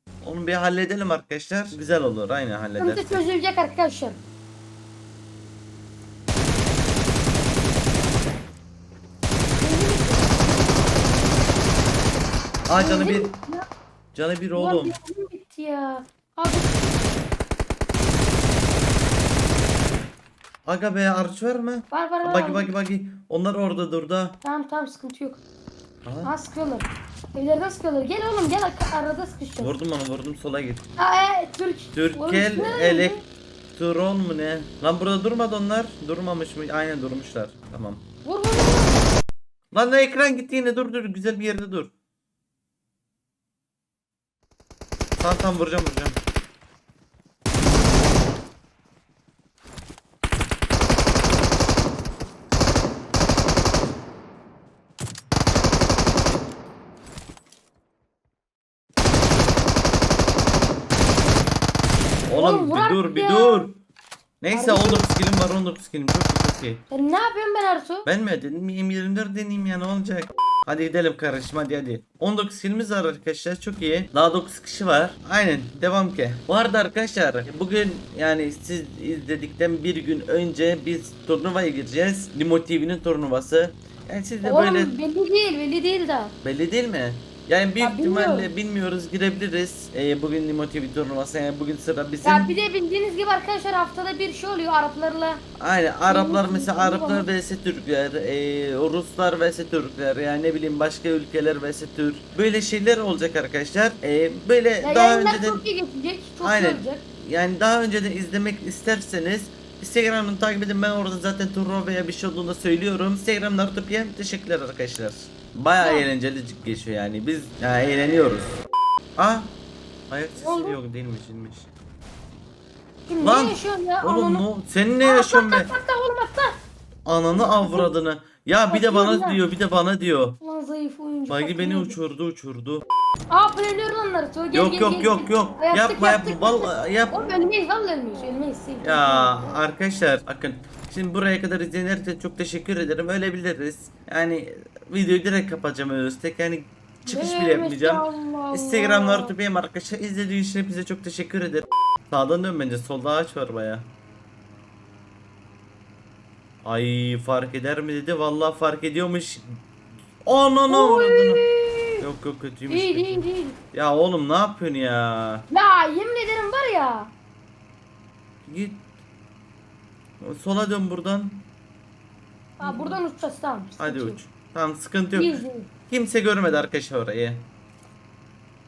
Onu bir halledelim arkadaşlar. Güzel olur aynen hallederiz. Sıkıntı çözülecek arkadaşlar. Aa canı bir. Canı bir ulan oğlum. bir oyun bitti ya. Abi Aga be araç var mı? var var var. Bagi bagi bagi. Onlar orada durdu. Tamam tamam sıkıntı yok. Aha. Ha sıkıyorlar. Evlerden sıkıyorlar. Gel oğlum gel ar- arada sıkışacağız. Vurdum onu vurdum sola git. Aa e, Türk. Türkel elektron mu ne? Lan burada durmadı onlar. Durmamış mı? Aynen durmuşlar. Tamam. Vur vur vur. Lan ne ekran gitti yine dur dur güzel bir yerde dur. Tamam tamam vuracağım vuracağım. Oğlum Oğlum, bir dur bir ya. dur. Neyse Kardeşim. 19 kilim var 19 kilim çok iyi çok iyi. Ya ne yapıyorum ben Arsu? Ben mi dedim 24 deneyeyim ya ne olacak? Hadi gidelim kardeşim hadi hadi. 19 kilimiz var arkadaşlar çok iyi. Daha 9 kişi var. Aynen devam ki. Bu arada arkadaşlar bugün yani siz izledikten bir gün önce biz turnuvaya gireceğiz. Limo TV'nin turnuvası. Yani siz de Oğlum böyle belli değil belli değil daha. belli değil mi? Yani büyük Ya bilmiyorum. ihtimalle bilmiyoruz girebiliriz. Ee, bugün Limo TV turnuvası yani bugün sıra bizim. Ya bir de bildiğiniz gibi arkadaşlar haftada bir şey oluyor Araplarla. Aynen Araplar Bilmiyorum, mesela bilmiyorum. Araplar vs Türkler, eee, Ruslar vs Türkler yani ne bileyim başka ülkeler vs Türk. Böyle şeyler olacak arkadaşlar. Eee, böyle Ya daha yayınlar önceden çok iyi geçecek. Çok Aynen. iyi olacak. yani daha önceden izlemek isterseniz Instagram'ını takip edin ben orada zaten turnuva veya bir şey olduğunda söylüyorum. Instagram'da Artopya teşekkürler arkadaşlar. Baya Ya. eğlenceli geçiyor yani biz yani eğleniyoruz. Ah Ayak sesi yok değilmiş değilmiş. Şimdi Lan, ne yaşıyorsun ya? Oğlum Ananı- no, sen ne Aa, yaşıyorsun be? Atla atla oğlum atla. Ananı avradını. Ya bir de bana diyor bir de bana diyor. Ulan zayıf oyuncu. Bagi beni uçurdu uçurdu. Aa planlıyor lan Naruto. Gel, Yok gel, yok gel, yok gel. yok. Yaptık, Yapma yapma yaptık, vallahi yap. Oğlum ölmeyiz vallahi ölmeyiz. Ölmeyiz. Ya arkadaşlar bakın şimdi buraya kadar izleyen herkese çok teşekkür ederim. Ölebiliriz. Yani videoyu direkt kapatacağım Öztek. Yani çıkış bile yapmayacağım. Instagram'da Artupiyem arkadaşlar izlediğiniz için hepinize çok teşekkür ederim. Sağdan dön bence solda ağaç var baya. Ay fark eder mi dedi vallahi fark ediyormuş. Ananı avradını. Yok yok kötüymüş. Değil kötü. değil değil. Ya oğlum ne yapıyorsun ya? Ya yemin ederim var ya. Git. Sola dön buradan. Ha buradan uçacağız tamam. Hadi uç. Tamam sıkıntı yok. Kimse görmedi arkadaşlar orayı.